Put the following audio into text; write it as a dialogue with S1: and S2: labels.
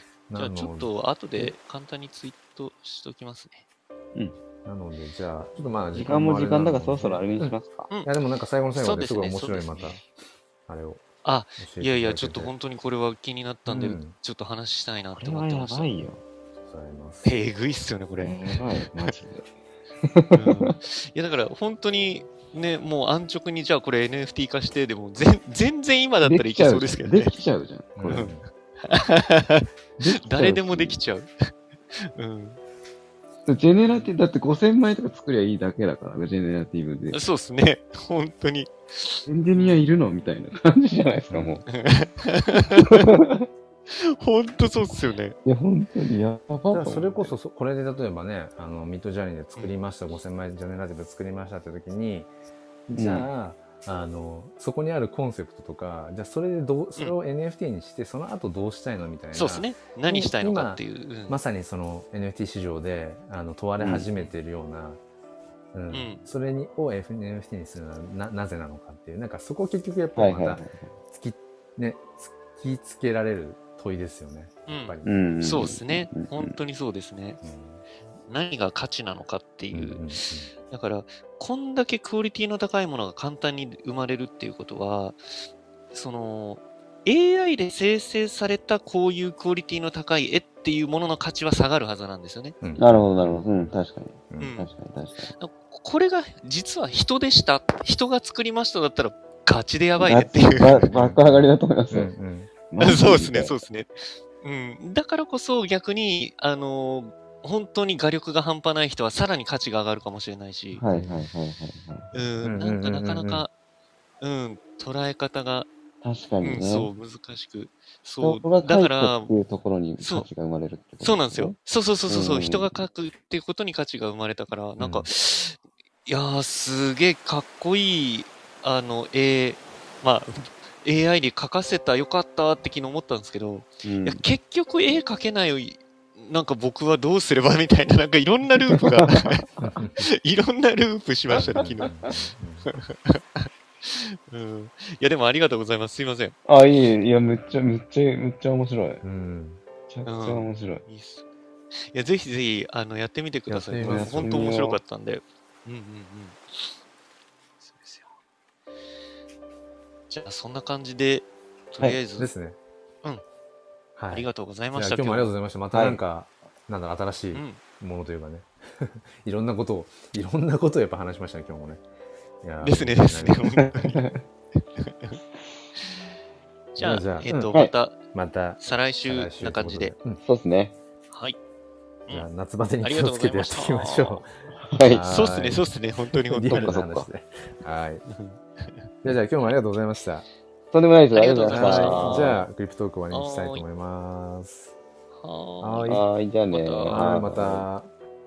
S1: じゃあ、ちょっと後で簡単にツイートしときますね。
S2: なので、じゃあ、ちょっとまあ、
S3: 時間も時間だからそろそろあ
S2: れ
S3: れにしますか。
S2: いや、でもなんか最後の最
S1: そ
S2: 後
S1: う
S2: で
S1: ですす
S2: ごい
S1: ね。
S2: 面白い、
S1: そ
S2: ま
S1: うです
S2: た
S1: ね、
S2: あれを
S1: あ、
S2: 教えてただけて。
S1: いやいや、ちょっと本当にこれは気になったんで
S2: うん、
S1: ちょっと話したいなっ
S3: こ
S1: て
S3: れ
S1: 思
S3: は
S1: って
S3: や
S1: ました
S3: ば。いよ。
S2: ございます。
S1: えぐいっすよね、こ
S3: や
S1: れ。
S3: ば い、マジで。
S1: うんいやだから本当にね、もう安直にじゃあこれ NFT 化してでも全全然今だったらいけそうですけどね
S3: で。きちゃうじゃん。これ。
S2: う
S3: で
S2: ん
S3: きちゃう
S1: 誰でもできちゃう。うん、
S3: ジェネラティブ、だって5000枚とか作りゃいいだけだから、ジェネラティブで。
S1: そうですね、本当に。
S3: エンジニアいるのみたいな感じじゃないですか、も
S1: 本当そうっすよね。
S3: う。いや、本当にやば
S2: だからそれこそそこれで例えばねあのミッドジャーニーで作りました、5000枚ジャネラティブ作りましたって時にじゃあ,、あのそこにあるコンセプトとかじゃあそれでどうそれを NFT にして、その後どうしたいのみたいな
S1: そうですね、何したいのかっていう。うん
S2: まさにその NFT 市場であの問われ始めているような、うん
S1: ん
S2: それにを NFT にするのはななぜなのかっていうなんかそこ結局やっぱ
S3: は
S2: り
S3: い
S2: ま
S3: はいは
S2: た
S3: い。
S2: 突き,、ね、突きつけられる問いですよねやっぱり。
S3: う
S2: うん
S3: ん。
S1: そうですね
S3: うん、
S1: 本当にそうですね。何が価値なのかって
S2: うん
S1: いうう。
S2: ん
S1: だから、こんだけクオリティの高いものが簡単に生まれるっていうことは、その、 AI で生成されたこういうクオリティの高い絵っていうものの価値は下がるはずなんですよね。
S2: うん
S3: なるほど、なるほど。うん、確かに。
S2: うん
S1: うん
S3: 確かに、確かに。
S1: これが実は人でした、人が作りましただったらガチでやばいねっていう。
S3: ば爆上がりだと思います
S2: うんう
S3: よ。
S2: ん
S3: マジ
S1: そうですね、そううですね。うん、だからこそ逆に、あの本当に画力が半端ない人はさらに価値が上がるかもしれないし、
S3: はいはいはいはいはい。
S1: うん、なんかなかなか、うん、捉え方が、
S3: 確か
S1: う
S3: にね。
S1: ん、そう、難しく。そ
S3: 人が
S1: う、だ
S3: 書
S1: か
S3: いた
S1: ら
S3: って、いうところに
S1: そう
S3: 価値が生まれるってこと、
S1: そうなんですよ。。そうそうそうそうそう、
S3: うん
S1: 人が書くっていうことに価値が生まれたから、なんか、
S2: うん
S1: いやー、すげえかっこいい、あの、絵、まあ、AI で描かせたよかったって昨日思ったんですけど、
S3: うん
S1: いや結局絵描けないなんか僕はどうすればみたいななんかいろんなルー プがいろんなループしましたね昨日、うん、いやでもありがとうございますすいません
S3: あ、いい、いや、めっちゃ、めっちゃ、めっちゃ面白い。め
S2: うん
S3: ちゃくちゃ面白い。
S1: いいっすいやぜひぜひあのやってみてくださ
S2: や
S1: い
S2: って
S1: こ
S2: み
S1: れ
S2: ます
S1: 本当面白かったんでうんうんうんそうですよじゃあそんな感じでとりあえず、
S2: ですね。
S1: うん。
S2: はい。
S1: ありがとうございまし
S2: じゃ
S1: た
S2: あ今日もありがとうご
S1: う
S2: ざいました。またなんか、なんだろう、新しい
S1: うん
S2: ものというかね。いろんなことを、いろんなことをやっぱ話しましたね、今日もね。いやー
S1: ですねですね。本当に じゃあ
S2: じゃあ
S1: えっ、と、
S3: うん
S1: また、
S2: また、
S1: 再
S2: 再
S1: 来週
S2: 来週
S1: な感じで
S2: と。いうこ
S3: そうですね。
S1: はい。
S2: とで。じゃあ夏バテに気をつけてやっていきましょ
S3: は
S2: う。
S3: い。
S2: は
S1: う
S2: い
S1: んそうっすね、そうっすね、本当に
S2: う。
S1: 本
S2: リ
S1: 当
S2: ア
S1: に
S2: ル
S3: そ
S2: な
S3: っかそっか
S2: 話で。はい。じゃあ、じゃあ今日もありがとうございました。
S3: とんでもないです。
S1: あ
S3: あ
S1: り
S3: り
S1: が
S3: が
S1: とう
S3: とう
S1: ご
S3: ご
S1: ざい
S3: ざ
S1: まし
S3: いましたた。
S2: じゃあ、クリプトーク終わりにしたいと思います。
S1: はーい
S2: は
S3: はい、じゃあね。
S1: また
S2: はい、また。